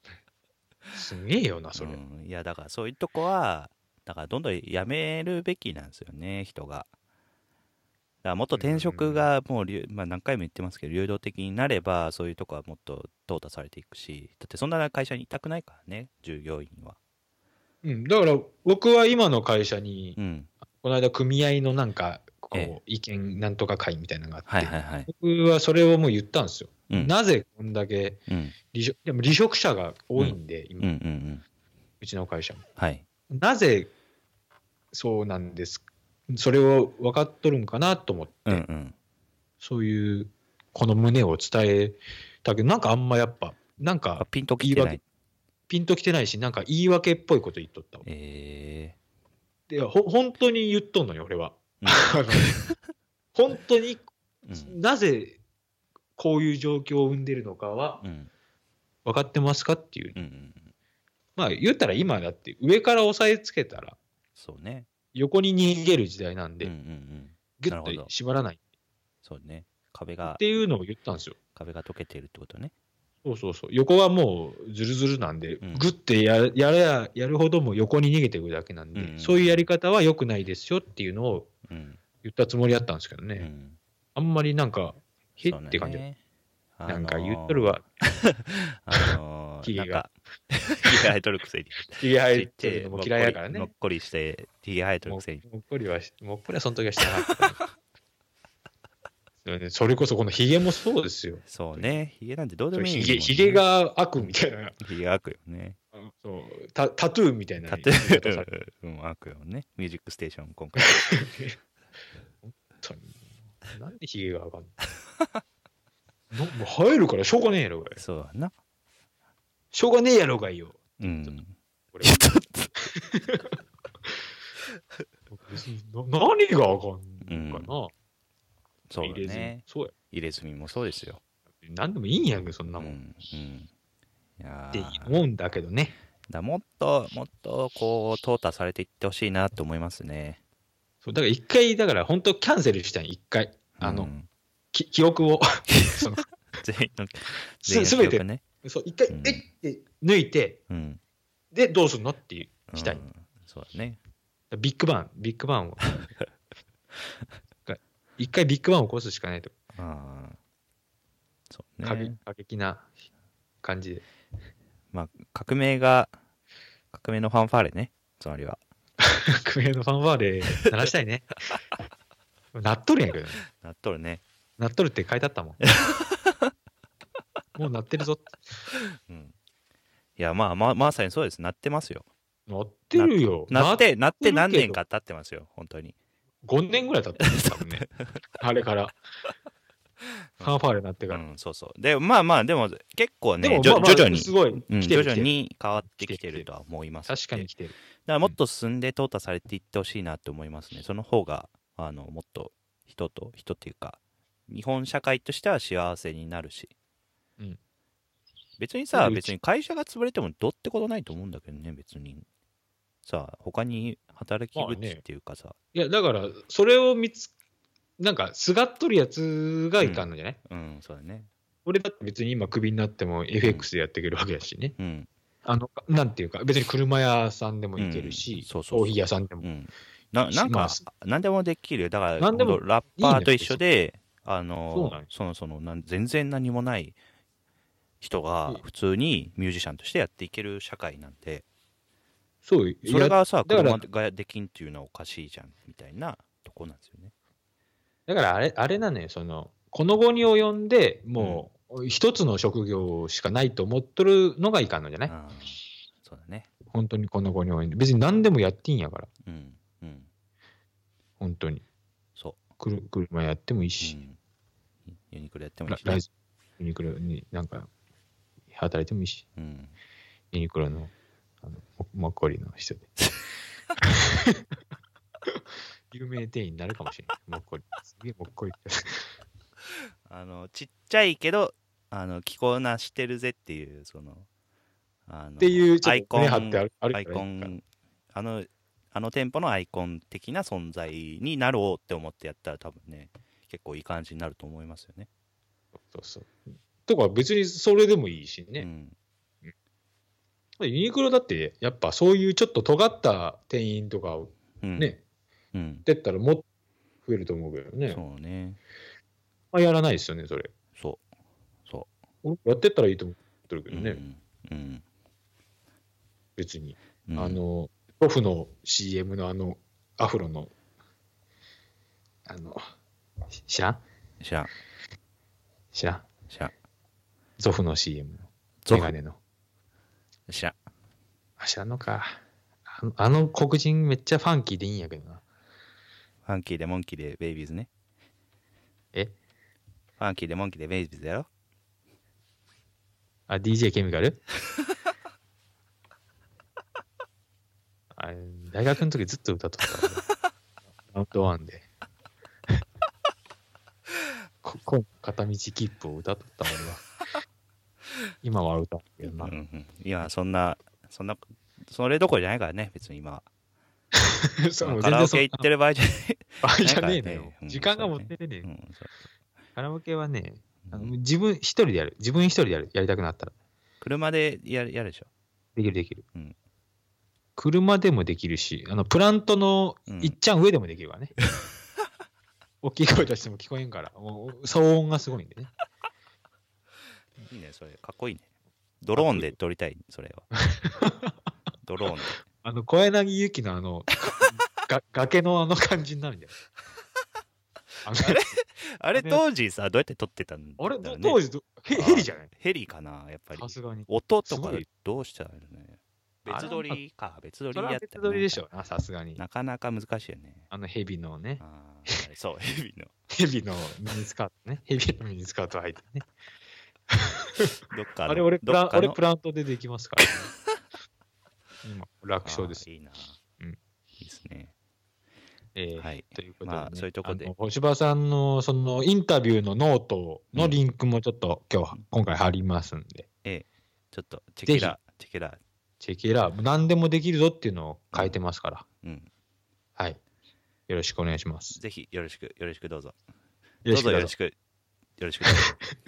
すげえよなそれ、うん、いや、だからそういうとこは、だからどんどんやめるべきなんですよね、人が。だからもっと転職がもう流、まあ、何回も言ってますけど、流動的になれば、そういうとこはもっと淘汰されていくし、だってそんな会社にいたくないからね、従業員は。うん、だから僕は今の会社に、うん。この間組合のなんかこう、え意見なんとか会みたいなのがあって、はいはいはい。僕はそれをもう言ったんですよ。うん。なぜこんだけうん。離職、でも離職者が多いんで、うんう今、んうん。うちの会社も。はい。なぜそうなんですそれを分かっとるんかなと思って、うんうん。そういうこの胸を伝えたけど、なんかあんまやっぱ、なんあかピンときてない。ピンときてないし、なんか言い訳っぽいこと言っとったわ。えで、ほ本当に言っとんのよ、俺は。うんあの 本当にえー。なぜこういう状況を生んでるのかはうん。うん。分かってますかっていううんうん。まあ言ったら今だって上から押さえつけたらそうね。横に逃げる時代なんで、うんうんうん。ギュなるほッどと縛らないそうね。壁っがて、いうのを言ったんですよ。壁が溶けているってことね。そうそうそう。横はもうズルズルなんで、うんグッてややれややるほどもう横に逃げていくだけなんで、うんうんそういうやり方は良くないですよっていうのをうん。言ったつもりだったんですけどね。うん。あんまりなんか、へっそうねて感じ。あのーなんか言っとる。わ。あのー、ヒゲがなんか。ヒゲ生えとるくせに。ひげ入ってるのも嫌いややからもっね。こりして、ヒゲ生えとるもくせに。うもっこりはし、もっこりはその時はしてなかったから。そう ねそれこそこのひげもそうですよ。そうね。ヒゲなんてどうでもいいもひんね、げひげが悪みたいな、ヒゲが悪よね。そうタタトゥーみたいなた言いて方されて、うん、悪よね。ミュージックステーション、今回。 なんでひげがあかんの なもう生えるからしょうがねえやろ がい。そうだな。しょうがねえやろがいよ。うん。ちょっこれいやちょっ別にな何があかんのかな、とそう入れだずにね。そうや。入れ墨もそうですよ。何でもいいんやけど、そんうなもん。っん。うん。いやてー思うんだけどね。だもっと、もっと、こう、淘汰されていってほしいなと思いますね。そうだから一回、だから本当キャンセルしたい、一回。あの、うん き記憶を。その全員の、全員すすのべ記て、憶ね。そう、一回、うんえって抜いて、うん。で、どうすんのっていう。したいうんそうだね。ビッグバン、ビッグバンを。 一回ビッグバンを起こすしかないと。ああ。そう過激ね。過激な感じで。 革命が、革命のファンファーレね。つまりは。革命のファンファーレ鳴らしたいね。 なっとるんやけどね。なっとるね。なっとるって書いてあったも ん。もうなってるぞって。うん。いや、まあ、まあ、まさにそうです。なってますよ。なってるよ。なって、なっけてど何年か経ってますよ。本当に。 5年ぐらい経ったんですね。あれから。まファンファーレになってから。うん、そうそう。で、まあまあ、でも結構ね、でも、じょまあまあ徐々に、すごい、うん来てる徐々。来てるに変わってきてるとは思います。確かにだ来てる。からもっと進んで淘汰されていってほしいなって思いますね。その方が、あの、もっと人と、人っていうか、日本社会としては幸せになるし。うん別になさ、んでうち別に会社が潰れてもどうってことないと思うんだけどね、別に。さあ、他に働きまあ口ねっていうかさ、いや、だから、それを見つ、なんか、すがっとるやつがいかんのじゃない、うん、そうだね。俺だって別に今クビになっても FX でやっていけるわけだしね。うん。あの、なんていうか、別に車屋さんでも行けるうんし、そうそうそうコーヒー屋さんでも。うん、ななんまかあ、何でもできる。だから、何でもほんとラッパーと一緒で、あそうのなんよそのそのなん全然何もない人がうん普通にミュージシャンとしてやっていける社会なんで、そう、それいやがさ、だから車ができんっていうのはおかしいじゃんみたいなとこなんですよね。だからあれ、あれなのよ、その、この後に及んで、もう、一つの職業しかないと思っとるのがいかんのじゃない、うんそうだね。本当にこの後に及んで。別に何でもやっていいんやから、うん。うん。本当に。そ。くる車やってもいいううし、ん、ユニクロやってもいいラしね、ライズ、ユニクロになんか、働いてもいいし、うん。ユニクロの、あの、マッコリの人 で。有名店員になるかもしれない。もっこり。すげえもっこり。 あの、ちっちゃいけど、あの、着こなしてるぜっていう、その、あのっていう、ちアょっイとコン胸張って歩歩いアたらいイいかコン、あの、あの店舗のアイコン的な存在になろうって思ってやったら多分ね、結構いい感じになると思いますよね。そうそう。とか別にそれでもいいしうね。ん、ユニクロだってやっぱそういうちょっと尖った店員とかをうん、ね、うん、出ったらもっと増えると思うけどね。そうね、まあやらないですよね、それ。そ俺やってったらいいと思ってるけう、どね、うん、うん、別に。うんあ、の、オフの CM のあの、アフロの、あの、し知らんしゃ、知らんしゃ、ゾフの CM の。ゾメフガネの。しゃ、あ、知らんのか。あのあの黒人めっちゃファンキーでいいんやけどな。ファンキーでモンキーでベイビーズね。えファンキーでモンキーでベイビーズだよ。あ、DJ ケミカ ルあれ、大学の時ずっと歌っとった俺。ラウンドワン で。ここ片道切符を歌っとった俺は。今は歌うけどうんうな。ん、今、そんな、そんな、それどころじゃないからね、別に今は。 そうまもあう全カラオ然そケん行ってる場 合じゃない。な場合じゃねえのなんよか。ねうん時間がもってねえねうえ。んそうカラオケはね、あのうん自分一人でやる。自分一人でやる。やりたくなったら。車でやるやるでしょ。できるできる。うん車でもできるし、あのプラントのうんいっちゃん上でもできるから ね。大きい声出しても聞こえんから、もう騒音がすごいんでね。いいね、それ。かっこいいね。ドローンで撮りたい、それは。ドローンで。あの小柳ゆきのあの が崖のあの感じになるんじゃないあれあれ、あれ当時さ、どうやって撮ってたんだあろれう、ね、当時どヘ、ヘリじゃないヘリかな、やっぱりさ。すがに。音とかすごいどうしたらいいのね。別撮りか、別撮そりやれったは別ら、撮りでしょうな、さすがに。なかなか難しいよね。あのヘビのね、あ ーそう、ヘビの。ヘビのミニスカート ね、ヘビのミニスカート履いてね。どっかのあれ俺プどラっン、か俺のプラントでできますから、 ね。今、楽勝ですあ。ーいいな。うんいいですね。えーはい。ということで、ねまあそういうとこであの星葉さんのそのインタビューのノートのリンクもちょっと今日、今回貼りますんで、ちょっと、チェケラ、チェケラ。チェケラ、何でもできるぞっていうのを変えてますから、うん。はい。よろしくお願いします。ぜひよろしく、よろしくどうぞ。よろしくどどうぞようろぞしく。よろしくど